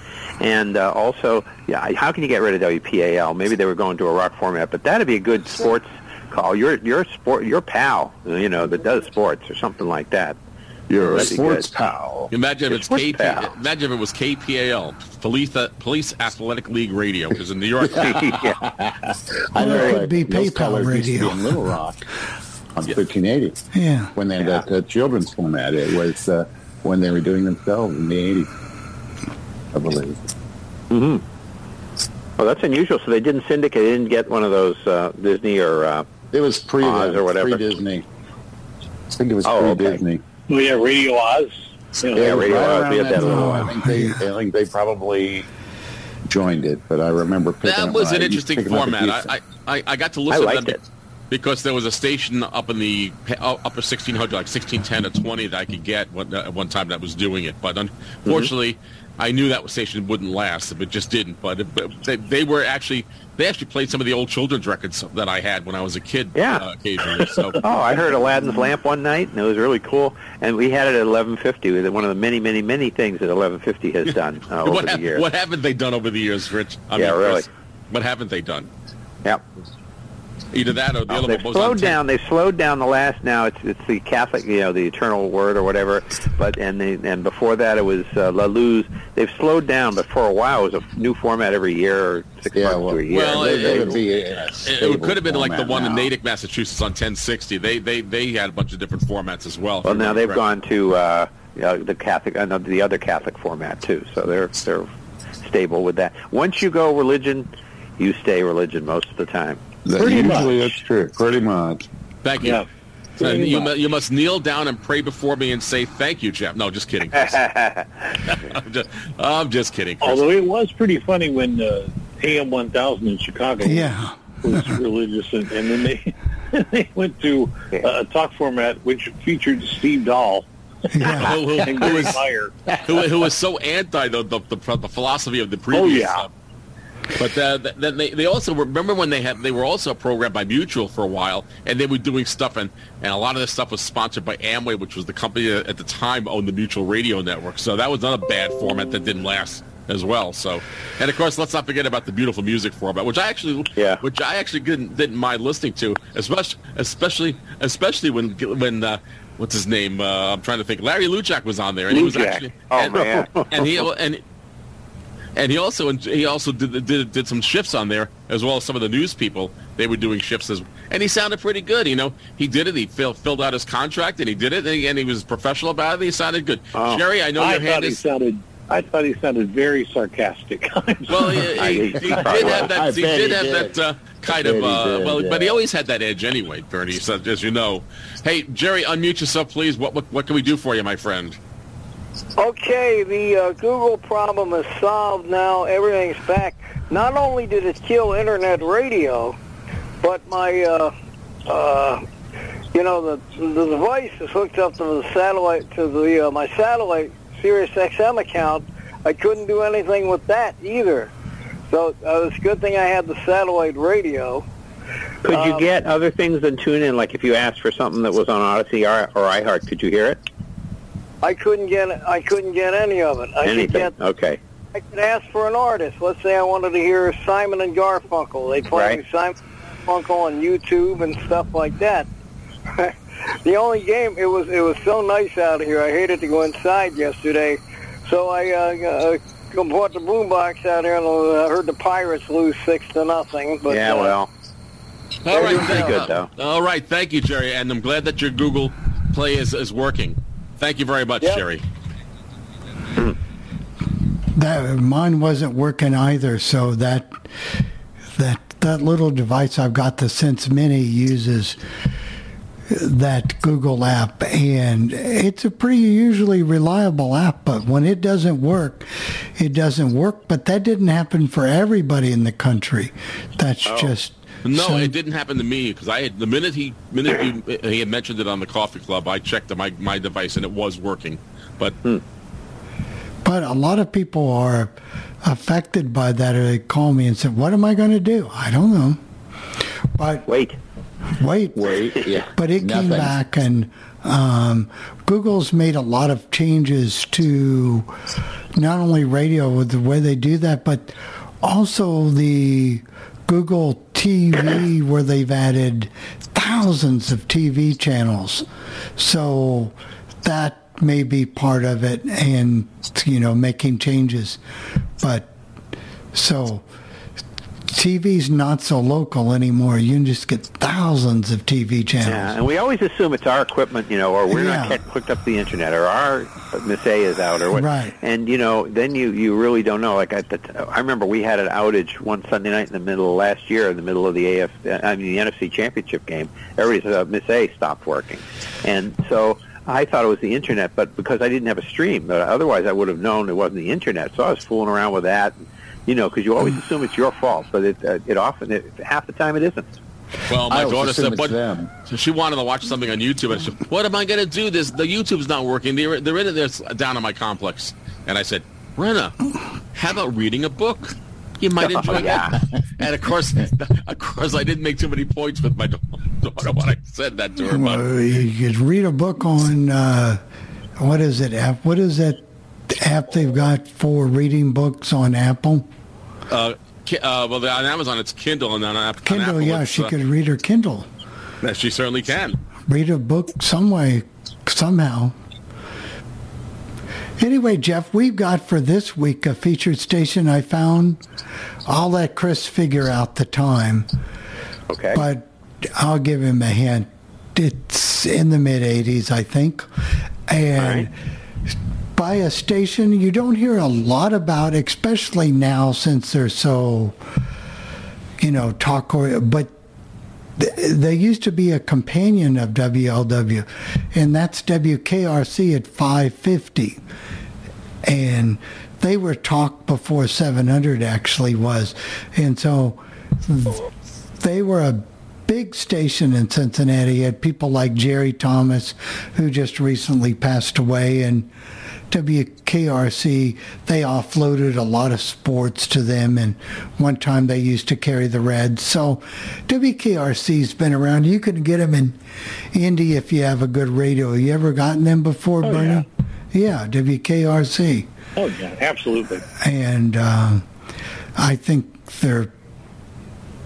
And uh, also, yeah, how can you get rid of WPAL? Maybe they were going to a rock format, but that'd be a good sports call. You're you're sport, your pal, you know, that does sports or something like that. You're a That'd be sports pal. Imagine if it's Sports KP, pal. imagine if it was KPAL, Police Police Athletic League Radio, which is in New York. yeah. I Well, know it could uh, be those PayPal colors used to be radio. in Little Rock on 1380 Yeah. when they had that uh, children's format. It was uh, when they were doing themselves in the 80s, I believe. Hmm Well, that's unusual. So they didn't syndicate. They didn't get one of those uh, Disney or uh, It was pre Oz or whatever. Disney. I think it was Oh, pre okay. Disney. Oh yeah, Radio Oz. You know, Yeah, Radio right Oz, around we had that that time. little- I think they, I think they probably joined it, but I remember picking that was my- an interesting picking up a format. I, I, I- I got to I listen to liked them it. because there was a station up in the uh, upper 1600, like 1610 or 20 that I could get one, uh, one time that was doing it. But unfortunately, I knew that station wouldn't last, but it just didn't. But, it, but they, they were actually they actually played some of the old children's records that I had when I was a kid. Yeah. uh, occasionally. So Oh, I heard Aladdin's Lamp one night, and it was really cool. And we had it at 1150. It was one of the many, many, many things that 1150 has done uh, over what, the years. what haven't they done over the years, Rich? I Yeah, Chris, really. What haven't they done? Yep. Either that or the other They've one was slowed 10. down. They've slowed down the last. Now it's it's the Catholic, you know, the Eternal Word or whatever. But and the, and before that it was uh, La Luz. They've slowed down, but for a while it was a new format every year or six Yeah, months well- to a year. well, They, it- they would be a It, it could have been like the format one in now. Natick, Massachusetts on 1060. They they they had a bunch of different formats as well. if well, now they've correctly. gone to uh, you know, the Catholic, uh, the other Catholic format too. So they're they're stable with that. Once you go religion, you stay religion most of the time. That- Pretty usually much. that's true. Pretty much. Thank you. Yeah. And you, mu- you must kneel down and pray before me and say thank you, Jeff. No, just kidding. Chris. I'm, just, I'm just kidding. Chris. Although it was pretty funny when uh, AM 1000 in Chicago Yeah. was religious, and, and then they they went to uh, a talk format which featured Steve Dahl Yeah. who, who, who was, who, who was so anti the, the, the, the philosophy of the previous Oh, yeah. But uh, th- then they, they also remember when they had they were also programmed by Mutual for a while, and they were doing stuff, and, and a lot of this stuff was sponsored by Amway, which was the company that at the time owned the Mutual Radio Network. So that was not a bad format that didn't last as well. So, and of course, let's not forget about the beautiful music format, which I actually Yeah. which I actually didn't, didn't mind listening to, especially especially especially when when uh, what's his name? Uh, I'm trying to think. Larry Luchak was on there, and he was Luchak. actually Oh, and, man. and he and and he also he also did, did did some shifts on there as well as some of the news people. They were doing shifts as, and he sounded pretty good. You know, he did it. He fill, filled out his contract, and he did it, and he, and he was professional about it. He sounded good. Oh. Jerry, I know I your thought hand he is. sounded. I thought he sounded very sarcastic. Well, he, he, he did have that. He did he have did. that uh, kind of. Uh, did, well, but he always had that edge anyway, Bernie. So, as you know. Hey, Jerry, unmute yourself, please. What what, what can we do for you, my friend? Okay, the uh, Google problem is solved now. Everything's back. Not only did it kill internet radio, but my, uh, uh, you know, the the device is hooked up to the satellite to the uh, my satellite Sirius XM account. I couldn't do anything with that either. So uh, it's a good thing I had the satellite radio. Could you Um, get other things than tune in? Like if you asked for something that was on Audacy or, or iHeart, could you hear it? I couldn't get I couldn't get any of it. I could Anything? get Okay. I could ask for an artist. Let's say I wanted to hear Simon and Garfunkel. They play Right. Simon and Garfunkel on YouTube and stuff like that. the only game it was it was so nice out here. I hated to go inside yesterday, so I uh, uh, bought the boombox out here and I heard the Pirates lose six to nothing. But yeah, uh, well, all right, thank, good, though. all right, thank you, Jerry, and I'm glad that your Google Play is, is working. Thank you very much, Yep. Jerry. Hmm. That mine wasn't working either, so that that that little device I've got, the Sense Mini, uses that Google app, and it's a pretty usually reliable app. But when it doesn't work, it doesn't work. But that didn't happen for everybody in the country. That's oh. just No, some- it didn't happen to me because I had the minute he minute you, he had mentioned it on the coffee club, I checked my my device and it was working. But But a lot of people are affected by that, or they call me and say, "What am I going to do?" I don't know. But wait, wait, Wait, yeah. But it came back, and um, Google's made a lot of changes to not only radio with the way they do that, but also the Google TV, where they've added thousands of TV channels. So that may be part of it, and you know, making changes. But so TV's not so local anymore. You can just get thousands of TV channels. Yeah, and we always assume it's our equipment, you know, or we're Yeah. not hooked up to the internet, or our Miss A is out, or what. Right. And you know, then you you really don't know. Like at the, t- I remember we had an outage one Sunday night in the middle of last year, in the middle of the AF, I mean the NFC Championship game. Everybody's uh, Miss A stopped working, and so. I thought it was the internet, but because I didn't have a stream, but otherwise I would have known it wasn't the internet. So I was fooling around with that, you know, because you always assume it's your fault, but it uh, it often it, half the time it isn't. well, my I daughter said, it's "What?" them. So she wanted to watch something on YouTube, and she said, "What am I going to do? This the YouTube's not working. They're they're in it. They're down in my complex." And I said, "Brenna, how about reading a book? You might enjoy yeah. that." And of course, of course, I didn't make too many points with my daughter when I said that to her. But Well, you could read a book on uh, what is it? What is that app they've got for reading books on Apple? uh, Uh, well, on Amazon it's Kindle, and then on, App- on Kindle, Apple yeah, she uh, could read her Kindle. She certainly can. read a book some way, somehow. Anyway, Jeff, we've got for this week a featured station I found. I'll let Chris figure out the time, Okay. but I'll give him a hint. It's in the mid 80s, I think. And by a station you don't hear a lot about, especially now since they're so, you know, talk or, but they used to be a companion of WLW, and that's WKRC at 550. And they were talk before 700 actually was. And so they were a big station in Cincinnati. You had people like Jerry Thomas, who just recently passed away, and WKRC, they offloaded a lot of sports to them, and one time they used to carry the Reds. So WKRC's been around. You can get them in Indy if you have a good radio. You ever gotten them before, Oh, Bernie? Yeah, WKRC. Oh yeah, absolutely. And um, I think they're